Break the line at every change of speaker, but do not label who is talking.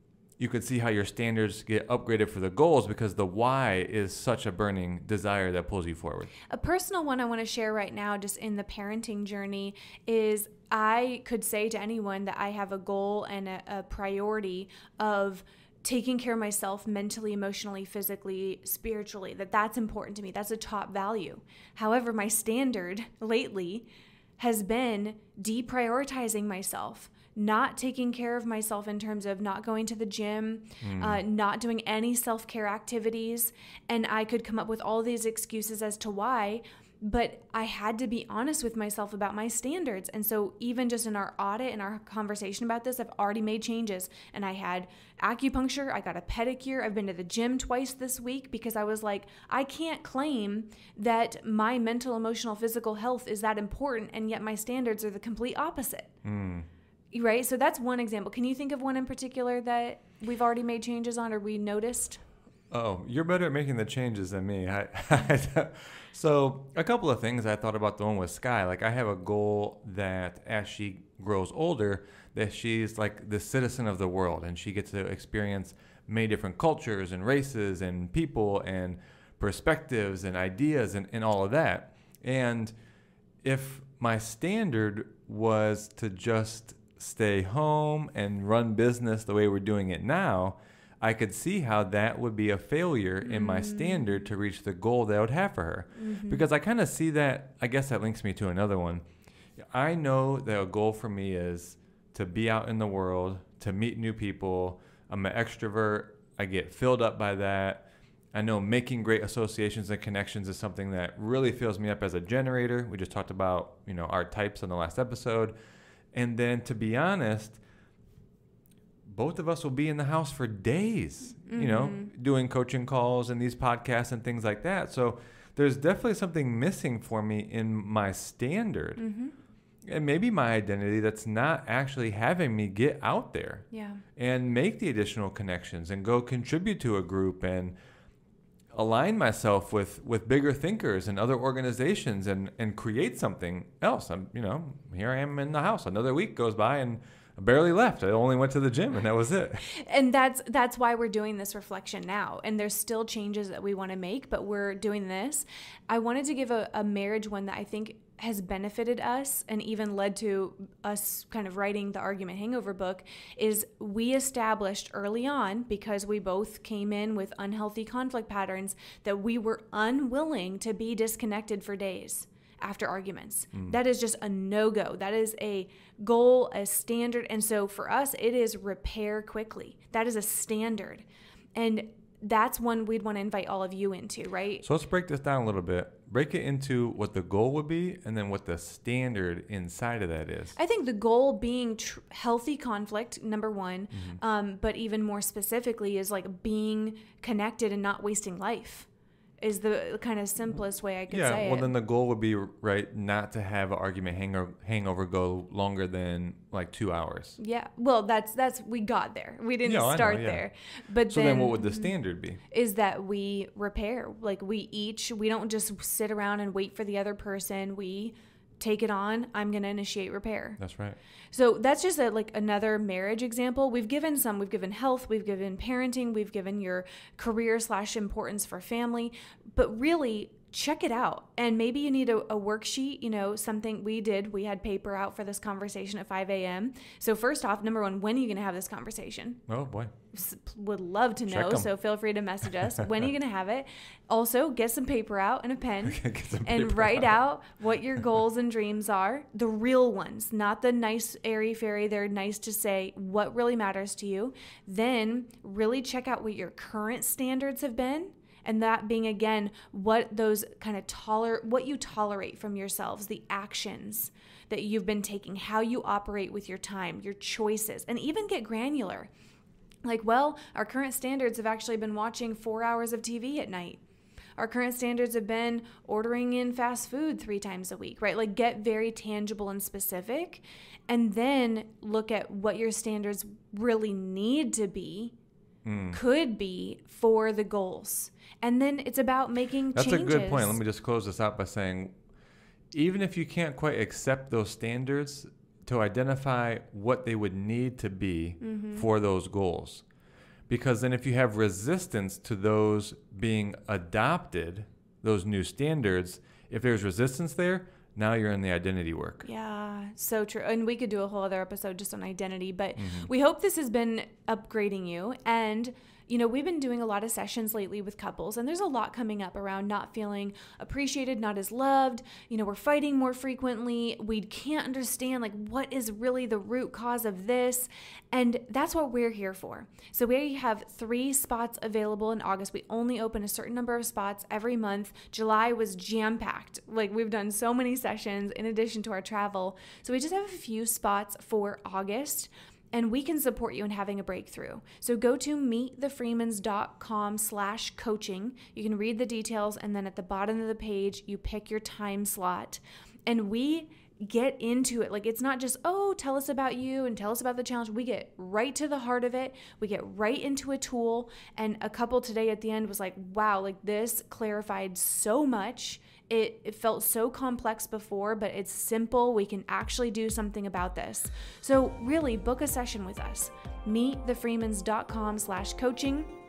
you could see how your standards get upgraded for the goals because the why is such a burning desire that pulls you forward.
A personal one I want to share right now, just in the parenting journey, is I could say to anyone that I have a goal and a, a priority of taking care of myself mentally, emotionally, physically, spiritually, that that's important to me. That's a top value. However, my standard lately has been deprioritizing myself not taking care of myself in terms of not going to the gym, uh, not doing any self care activities. And I could come up with all these excuses as to why, but I had to be honest with myself about my standards. And so, even just in our audit and our conversation about this, I've already made changes. And I had acupuncture, I got a pedicure, I've been to the gym twice this week because I was like, I can't claim that my mental, emotional, physical health is that important, and yet my standards are the complete opposite. Hmm. Right? So that's one example. Can you think of one in particular that we've already made changes on or we noticed?
Oh, you're better at making the changes than me. I, so, a couple of things I thought about the one with Sky. Like, I have a goal that as she grows older, that she's like the citizen of the world and she gets to experience many different cultures and races and people and perspectives and ideas and, and all of that. And if my standard was to just stay home and run business the way we're doing it now, I could see how that would be a failure in my mm. standard to reach the goal that I would have for her. Mm-hmm. Because I kind of see that, I guess that links me to another one. I know that a goal for me is to be out in the world, to meet new people. I'm an extrovert, I get filled up by that. I know making great associations and connections is something that really fills me up as a generator. We just talked about, you know, our types in the last episode. And then to be honest, both of us will be in the house for days, you know, doing coaching calls and these podcasts and things like that. So there's definitely something missing for me in my standard.
Mm-hmm.
And maybe my identity that's not actually having me get out there
Yeah.
and make the additional connections and go contribute to a group and align myself with with bigger thinkers and other organizations and and create something else i'm you know here i am in the house another week goes by and Barely left. I only went to the gym and that was it.
and that's that's why we're doing this reflection now and there's still changes that we want to make but we're doing this i wanted to give a, a marriage one that i think has benefited us and even led to us kind of writing the argument hangover book is we established early on because we both came in with unhealthy conflict patterns that we were unwilling to be disconnected for days after arguments. That is just a no go. That is a goal, a standard. And so for us, it is repair quickly. That is a standard. And that's one we'd want to invite all of you into, right?
So let's break this down a little bit. Break it into what the goal would be and then what the standard inside of that is.
I think the goal being tr- healthy conflict, number one,
Mm-hmm.
um, but even more specifically, is like being connected and not wasting life. Is the kind of simplest way I could say.
yeah,
say
well
it.
then the goal would be right not to have an argument hangover hangover go longer than like 2 hours.
yeah, well, that's that's we got there. We didn't
Yeah, I know,
start
yeah.
there, but
So
then,
then what would the standard be?
Mm-hmm, is that we repair. Like we each, we don't just sit around and wait for the other person. We take it on. I'm going to initiate repair.
That's right.
So that's just a, like another marriage example. We've given some. We've given health. We've given parenting. We've given your career slash importance for family. But really, check it out. And maybe you need a, a worksheet. You know, something we did. We had paper out for this conversation at 5 a.m. So first off, number one, when are you going to have this conversation?
Oh boy.
Would love to know. So feel free to message us. when are you going to have it? Also, get some paper out and a pen and write out what your goals and dreams are the real ones, not the nice, airy fairy. They're nice to say what really matters to you. Then really check out what your current standards have been. And that being again what those kind of toler what you tolerate from yourselves, the actions that you've been taking, how you operate with your time, your choices, and even get granular like, well, our current standards have actually been watching four hours of TV at night. Our current standards have been ordering in fast food three times a week, right? Like, get very tangible and specific, and then look at what your standards really need to be, could be for the goals. And then it's about making changes.
That's
changes.
a good point. Let me just close this out by saying even if you can't quite accept those standards, to identify what they would need to be
Mm-hmm.
for those goals. Because then if you have resistance to those being adopted, those new standards, if there's resistance there, now you're in the identity work.
Yeah, so true. And we could do a whole other episode just on identity, but
Mm-hmm.
we hope this has been upgrading you. And, you know, we've been doing a lot of sessions lately with couples, and there's a lot coming up around not feeling appreciated, not as loved. You know, we're fighting more frequently. We can't understand, like, what is really the root cause of this. And that's what we're here for. So we have three spots available in August. We only open a certain number of spots every month. July was jam packed. Like, we've done so many sessions in addition to our travel. So we just have a few spots for August and we can support you in having a breakthrough. So go to meetthefreemans.com slash coaching. You can read the details, and then at the bottom of the page, you pick your time slot. And we get into it. Like it's not just, oh, tell us about you and tell us about the challenge. We get right to the heart of it. We get right into a tool. And a couple today at the end was like, wow, like this clarified so much. It, it felt so complex before, but it's simple. We can actually do something about this. So really book a session with us. Meetthefreemans.com slash coaching